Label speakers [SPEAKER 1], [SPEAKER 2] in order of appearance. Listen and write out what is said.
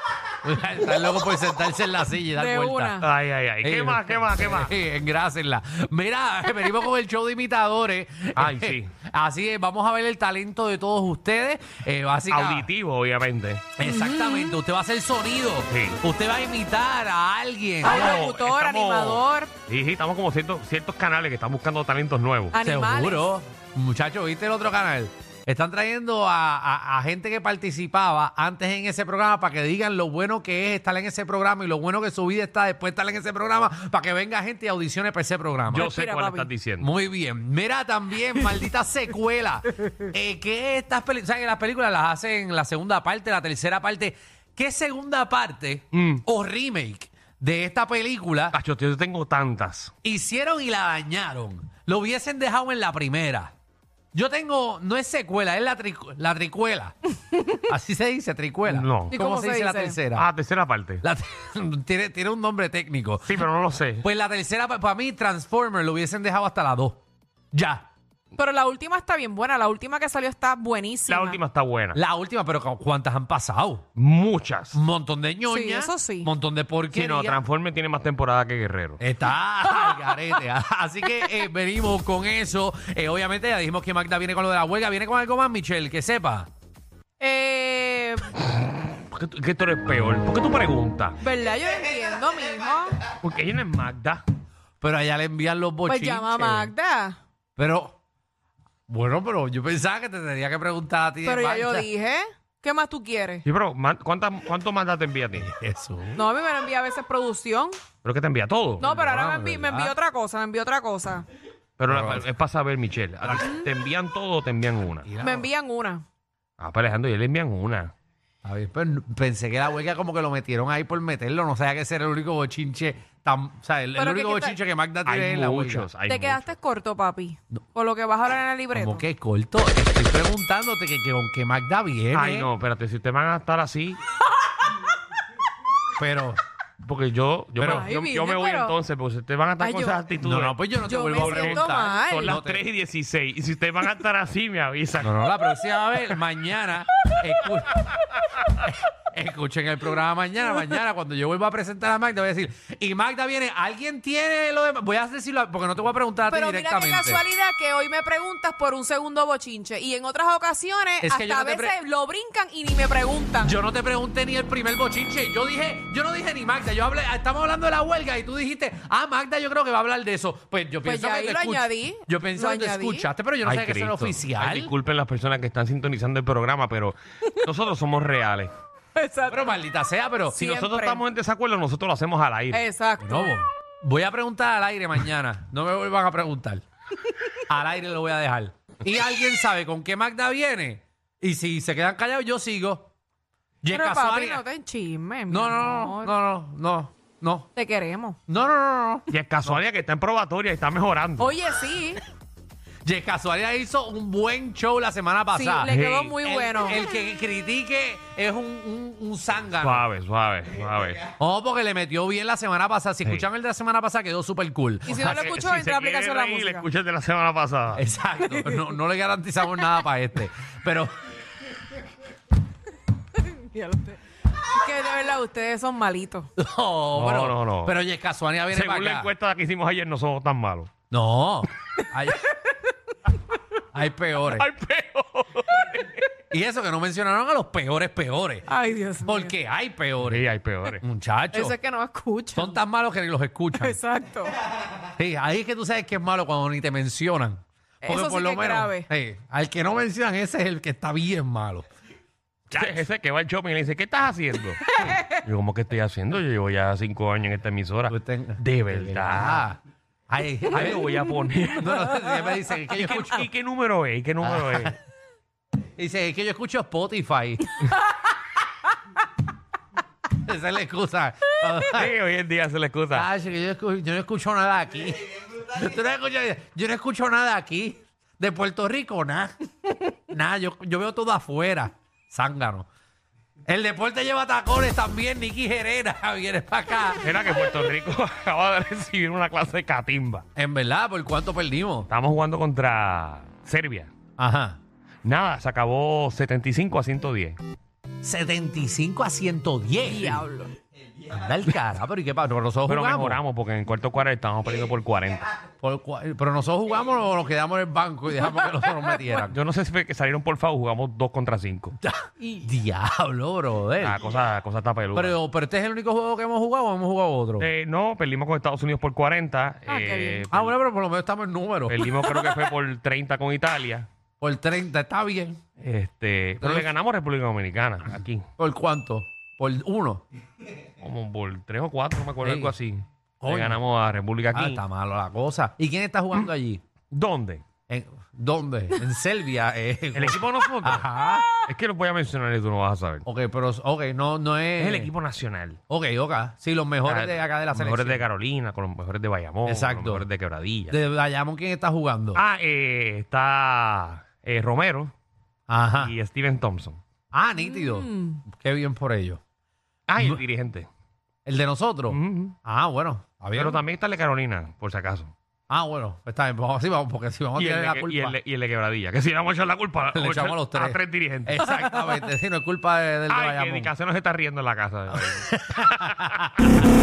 [SPEAKER 1] Están locos por sentarse en la silla y dar
[SPEAKER 2] De
[SPEAKER 1] vuelta.
[SPEAKER 2] una.
[SPEAKER 3] Ay, ay, ay. ¿Qué
[SPEAKER 1] Eh,
[SPEAKER 3] más? ¿Qué más? ¿Qué más?
[SPEAKER 1] Sí, engrásenla. Mira, eh, venimos con el show de imitadores.
[SPEAKER 3] Ay,
[SPEAKER 1] Eh,
[SPEAKER 3] sí.
[SPEAKER 1] Así es, vamos a ver el talento de todos ustedes. Eh, básica-
[SPEAKER 3] Auditivo, obviamente.
[SPEAKER 1] Exactamente, usted va a hacer sonido.
[SPEAKER 3] Sí.
[SPEAKER 1] Usted va a imitar a alguien.
[SPEAKER 2] Ay,
[SPEAKER 3] Estamos-
[SPEAKER 2] locutor,
[SPEAKER 3] estamos-
[SPEAKER 2] animador,
[SPEAKER 3] Sí, sí, estamos como ciertos, ciertos canales que están buscando talentos nuevos.
[SPEAKER 2] animales.
[SPEAKER 1] Seguro. Muchachos, ¿viste el otro canal? Están trayendo a, a- a gente que participaba antes en ese programa para que digan lo bueno que es estar en ese programa y lo bueno que su vida está después de estar en ese programa para que venga gente y audicione para ese programa.
[SPEAKER 3] Yo sé
[SPEAKER 2] Respira,
[SPEAKER 3] cuál
[SPEAKER 2] papi.
[SPEAKER 3] estás diciendo.
[SPEAKER 1] Muy bien. Mira también, maldita secuela. Eh, ¿Qué estas películas? ¿Saben que las películas las hacen la segunda parte, la tercera parte? ¿Qué segunda parte
[SPEAKER 3] Mm.
[SPEAKER 1] o remake de esta película
[SPEAKER 3] Cacho, yo tengo tantas.
[SPEAKER 1] hicieron y la dañaron? Lo hubiesen dejado en la primera. Yo tengo, no es secuela, es la, tricu- la tricuela. Así se dice, tricuela.
[SPEAKER 3] No.
[SPEAKER 1] ¿Y cómo, se, dice, la tercera?
[SPEAKER 3] Ah, tercera parte.
[SPEAKER 1] La te- tiene, tiene un nombre técnico.
[SPEAKER 3] Sí, pero no lo sé.
[SPEAKER 1] Pues la tercera, pa- para mí, Transformer lo hubiesen dejado hasta la 2. Ya.
[SPEAKER 2] Pero la última está bien buena. La última que salió está buenísima.
[SPEAKER 3] la última está buena.
[SPEAKER 1] La última, pero ¿cu- ¿cuántas han pasado?
[SPEAKER 3] Muchas.
[SPEAKER 1] Un montón de ñoñas.
[SPEAKER 2] eso sí.
[SPEAKER 1] Un montón de
[SPEAKER 3] Si
[SPEAKER 1] porquería.
[SPEAKER 3] no, Transforme tiene más temporada que Guerrero. Eh,
[SPEAKER 1] Está al garete. Así que eh, venimos con eso. Eh, obviamente ya dijimos que Magda viene con lo de la huelga. Viene con algo más, Michelle, que sepa.
[SPEAKER 2] Eh,
[SPEAKER 3] ¿Por qué, tú- qué tú eres peor? ¿Por qué tú preguntas?
[SPEAKER 2] ¿Verdad? Yo entiendo, mijo.
[SPEAKER 3] Porque ella no es Magda.
[SPEAKER 1] Pero allá le envían los
[SPEAKER 3] Oh,
[SPEAKER 2] Pues
[SPEAKER 1] bochinches.
[SPEAKER 2] llama a Magda.
[SPEAKER 1] Pero, bueno, pero yo pensaba que te tenía que preguntar a ti. de
[SPEAKER 2] Pero ya yo
[SPEAKER 1] Magda.
[SPEAKER 2] dije. ¿Qué más tú quieres?
[SPEAKER 3] Sí, pero ma- ¿cuántas- ¿cuánto Magda te envía a ti?
[SPEAKER 1] Eso.
[SPEAKER 2] No, a mí me lo envía a veces producción.
[SPEAKER 3] Pero que te envía todo.
[SPEAKER 2] No, pero ahora me
[SPEAKER 1] ¿verdad?
[SPEAKER 2] envi- me envía otra cosa, me envía otra cosa.
[SPEAKER 3] Pero la- es para saber, Michelle. ¿a ti ¿Te envían todo o te envían una?
[SPEAKER 1] Mira,
[SPEAKER 2] Me envían una.
[SPEAKER 3] Ah, pues Alejandro, ya le envían una.
[SPEAKER 1] a ver, pero pensé que la huelga como que lo metieron ahí por meterlo. No sabía que ese era el único bochinche. Tan, o sea, el, el
[SPEAKER 2] Pero que-
[SPEAKER 1] único
[SPEAKER 2] que te-
[SPEAKER 1] bochinche que Magda tiene
[SPEAKER 3] Hay
[SPEAKER 1] en la huelga.
[SPEAKER 3] muchos. Hay
[SPEAKER 2] Te
[SPEAKER 3] muchos.
[SPEAKER 2] quedaste corto, papi. Con lo que vas a hablar en el libreto.
[SPEAKER 1] Como que corto? Estoy preguntándote que, que con qué Magda viene.
[SPEAKER 3] Ay, no, espérate, si te van a estar así,
[SPEAKER 1] Pero.
[SPEAKER 3] porque yo, yo,
[SPEAKER 1] Pero-
[SPEAKER 3] me, yo-
[SPEAKER 2] Ay,
[SPEAKER 3] yo me voy
[SPEAKER 2] pero-
[SPEAKER 3] entonces, porque si te van a estar
[SPEAKER 2] Ay,
[SPEAKER 3] con
[SPEAKER 2] yo-
[SPEAKER 3] esas actitudes.
[SPEAKER 1] No, no, pues yo no te
[SPEAKER 2] Yo
[SPEAKER 1] vuelvo a
[SPEAKER 2] me siento
[SPEAKER 1] preguntar.
[SPEAKER 2] mal.
[SPEAKER 3] Son
[SPEAKER 1] No
[SPEAKER 3] las
[SPEAKER 1] te-
[SPEAKER 3] 3 y 16. Y si ustedes van a estar así, me avisan.
[SPEAKER 1] No, no, la próxima vez, mañana. escu- Escuchen el programa mañana, mañana, cuando yo vuelva a presentar a Magda, voy a decir, y Magda viene, ¿alguien tiene lo demás? Voy a decirlo, porque no te voy a preguntar a ti
[SPEAKER 2] Pero mira qué
[SPEAKER 1] directamente.
[SPEAKER 2] casualidad que hoy me preguntas por un segundo bochinche. Y en otras ocasiones,
[SPEAKER 1] Es que
[SPEAKER 2] hasta
[SPEAKER 1] yo
[SPEAKER 2] a
[SPEAKER 1] no te pre-
[SPEAKER 2] veces lo brincan y ni me preguntan.
[SPEAKER 1] Yo no te pregunté ni el primer bochinche. Yo dije, yo no dije ni Magda. Yo hablé, estamos hablando de la huelga y tú dijiste, ah, Magda, yo creo que va a hablar de eso. Pues yo
[SPEAKER 2] Pues
[SPEAKER 1] pienso
[SPEAKER 2] ya
[SPEAKER 1] que
[SPEAKER 2] ahí
[SPEAKER 1] te
[SPEAKER 2] lo
[SPEAKER 1] escuch-
[SPEAKER 2] añadí,
[SPEAKER 1] Yo pienso
[SPEAKER 2] lo
[SPEAKER 1] que te
[SPEAKER 2] añadí.
[SPEAKER 1] escuchaste, pero yo no
[SPEAKER 3] Ay,
[SPEAKER 1] sabía que eso era
[SPEAKER 3] Cristo.
[SPEAKER 1] oficial.
[SPEAKER 3] Ay, disculpen las personas que están sintonizando el programa, pero nosotros somos reales.
[SPEAKER 2] Exacto.
[SPEAKER 1] pero maldita sea, pero
[SPEAKER 3] Si nosotros
[SPEAKER 2] Siempre. Eh.
[SPEAKER 3] estamos en desacuerdo, nosotros lo hacemos al aire.
[SPEAKER 2] Exacto.
[SPEAKER 1] no, bo- voy a preguntar al aire mañana. No me vuelvan a preguntar. Al aire lo voy a dejar. Y alguien sabe con qué Magda viene. Y si se quedan callados, yo sigo. Y es
[SPEAKER 2] Pero papi,
[SPEAKER 1] casual.
[SPEAKER 2] no te enchismes. mi
[SPEAKER 1] No, no, no,
[SPEAKER 2] amor.
[SPEAKER 1] no, no, no,
[SPEAKER 2] Te queremos.
[SPEAKER 1] no, no, no, no.
[SPEAKER 3] Y es casualidad que está en probatoria y está mejorando.
[SPEAKER 2] Oye, sí.
[SPEAKER 1] Jess Casualidad hizo un buen show la semana
[SPEAKER 2] Sí,
[SPEAKER 1] pasada.
[SPEAKER 2] le quedó
[SPEAKER 3] hey,
[SPEAKER 2] muy
[SPEAKER 1] el,
[SPEAKER 2] bueno.
[SPEAKER 1] El que critique es un, un, un zángano.
[SPEAKER 3] Suave, suave, suave.
[SPEAKER 1] Oh, porque le metió bien la semana pasada. Si
[SPEAKER 3] Sí.
[SPEAKER 1] escuchan el de la semana pasada, quedó súper cool.
[SPEAKER 2] Y si no lo
[SPEAKER 3] Que
[SPEAKER 2] escuchó,
[SPEAKER 3] si
[SPEAKER 2] entra
[SPEAKER 3] se
[SPEAKER 2] a la aplicación
[SPEAKER 3] quiere
[SPEAKER 2] de la
[SPEAKER 3] reír,
[SPEAKER 2] música.
[SPEAKER 3] escuchen de la semana pasada.
[SPEAKER 1] Eh, Exacto. No, no le garantizamos nada para este. Pero.
[SPEAKER 2] Ya lo sé. Es que de verdad ustedes son malitos.
[SPEAKER 1] No,
[SPEAKER 3] No,
[SPEAKER 1] pero,
[SPEAKER 3] no, no.
[SPEAKER 1] Pero oye, Casuania viene
[SPEAKER 3] Según
[SPEAKER 1] para
[SPEAKER 3] la
[SPEAKER 1] acá.
[SPEAKER 3] encuesta que hicimos ayer, no somos tan malos.
[SPEAKER 1] No. Hay, hay peores.
[SPEAKER 3] ¡Ay, peor!
[SPEAKER 1] Y eso que no mencionaron a los peores, peores.
[SPEAKER 2] Ay, Dios mío.
[SPEAKER 1] Porque hay peores.
[SPEAKER 3] Sí, hay peores.
[SPEAKER 1] Muchachos.
[SPEAKER 2] Eso es que no escuchan.
[SPEAKER 1] Son tan malos que ni los escuchan.
[SPEAKER 2] Exacto.
[SPEAKER 1] Sí, ahí es que tú sabes que es malo cuando ni te mencionan. Porque
[SPEAKER 2] Eso sí
[SPEAKER 1] por lo
[SPEAKER 2] que es
[SPEAKER 1] menos,
[SPEAKER 2] grave.
[SPEAKER 1] sí, al que no mencionan, ese es el que está bien malo.
[SPEAKER 3] Ese- Ese que va al shopping y le dice, ¿qué estás haciendo? Yo, ¿cómo que estoy haciendo? Yo llevo ya cinco años en esta emisora.
[SPEAKER 1] Tú ten-
[SPEAKER 3] De verdad.
[SPEAKER 1] Ay,
[SPEAKER 3] Ahí lo voy a poner.
[SPEAKER 1] No, no, ya me dicen, es que yo escucho,
[SPEAKER 3] ¿Y qué número es? ¿Y qué número es?
[SPEAKER 1] dice, es que yo escucho Spotify. Esa es la excusa.
[SPEAKER 3] Sí, hoy en día se le excusa.
[SPEAKER 1] Ah, sí, que yo, escu- yo no escucho nada aquí. Tú no escuchas- yo no escucho nada aquí. De Puerto Rico, nada. Nada, yo, yo veo todo afuera. Zángano. El deporte lleva tacones también. Nicky Gerena viene para acá.
[SPEAKER 3] Era que Puerto Rico acaba de recibir una clase de catimba.
[SPEAKER 1] En verdad, ¿por cuánto perdimos?
[SPEAKER 3] Estamos jugando contra Serbia.
[SPEAKER 1] Ajá.
[SPEAKER 3] Nada, se acabó 75 a 110.
[SPEAKER 1] 75 a 110.
[SPEAKER 2] Diablo.
[SPEAKER 1] Anda el cara, pero ¿y qué pasa? Pero nosotros
[SPEAKER 3] Pero
[SPEAKER 1] jugamos.
[SPEAKER 3] mejoramos porque en el cuarto cuarto estábamos perdiendo por 40.
[SPEAKER 1] Por cua- pero nosotros jugamos o nos quedamos en el banco y dejamos que nosotros nos metieran.
[SPEAKER 3] Yo no sé si fue que salieron por favor, jugamos 2 contra 5.
[SPEAKER 1] Diablo, brother.
[SPEAKER 3] La cosa, cosa está peluda.
[SPEAKER 1] Eh. Pero, pero este es el único juego que hemos jugado o hemos jugado otro.
[SPEAKER 3] Eh, no, perdimos con Estados Unidos por 40.
[SPEAKER 2] Ah, qué
[SPEAKER 3] eh, pues,
[SPEAKER 2] bien.
[SPEAKER 1] Ah, bueno, pero por lo menos estamos en número.
[SPEAKER 3] Perdimos creo que fue por 30 con Italia.
[SPEAKER 1] Por 30, está bien.
[SPEAKER 3] Este, pero le ganamos a República Dominicana aquí.
[SPEAKER 1] ¿Por cuánto? Por uno.
[SPEAKER 3] Como por 3 o 4, no me acuerdo,
[SPEAKER 1] Ey.
[SPEAKER 3] algo así.
[SPEAKER 1] Coño.
[SPEAKER 3] Le ganamos a República
[SPEAKER 1] Ah,
[SPEAKER 3] aquí.
[SPEAKER 1] está malo la cosa. ¿Y quién está jugando allí?
[SPEAKER 3] ¿Dónde?
[SPEAKER 1] ¿En, ¿Dónde? En Serbia. eh.
[SPEAKER 3] El equipo de nosotros.
[SPEAKER 1] Ajá.
[SPEAKER 3] Es que los voy a mencionar y tú no vas a saber.
[SPEAKER 1] Ok, pero ok, no, no es.
[SPEAKER 3] Es el equipo nacional.
[SPEAKER 1] Ok, ok. Sí, los mejores de acá de la
[SPEAKER 3] Los mejores
[SPEAKER 1] selección.
[SPEAKER 3] de Carolina, con los mejores de Bayamón,
[SPEAKER 1] Exacto.
[SPEAKER 3] con los mejores de Quebradilla.
[SPEAKER 1] de Bayamón, ¿quién está jugando?
[SPEAKER 3] Ah, eh, está eh, Romero
[SPEAKER 1] Ajá.
[SPEAKER 3] y Steven Thompson.
[SPEAKER 1] Ah, nítido. Qué bien por ellos.
[SPEAKER 3] Ah, y el dirigente.
[SPEAKER 1] ¿El de nosotros?
[SPEAKER 3] Ujú.
[SPEAKER 1] Ah, bueno. está bien.
[SPEAKER 3] Pero también está el de Carolina, por si acaso.
[SPEAKER 1] Ah, bueno. Está bien. Vamos, sí, vamos, porque si vamos a
[SPEAKER 3] Y el,
[SPEAKER 1] tirar
[SPEAKER 3] de,
[SPEAKER 1] la
[SPEAKER 3] que-
[SPEAKER 1] culpa.
[SPEAKER 3] y el de- y el de Quebradilla. Que si le vamos a echar la culpa,
[SPEAKER 1] Le
[SPEAKER 3] vamos
[SPEAKER 1] echamos
[SPEAKER 3] echar
[SPEAKER 1] a los tres.
[SPEAKER 3] dirigentes.
[SPEAKER 1] Exactamente. Sí, no es culpa de- del de
[SPEAKER 3] Ay, que
[SPEAKER 1] Bayamón.
[SPEAKER 3] Dicasio nos está riendo en la casa.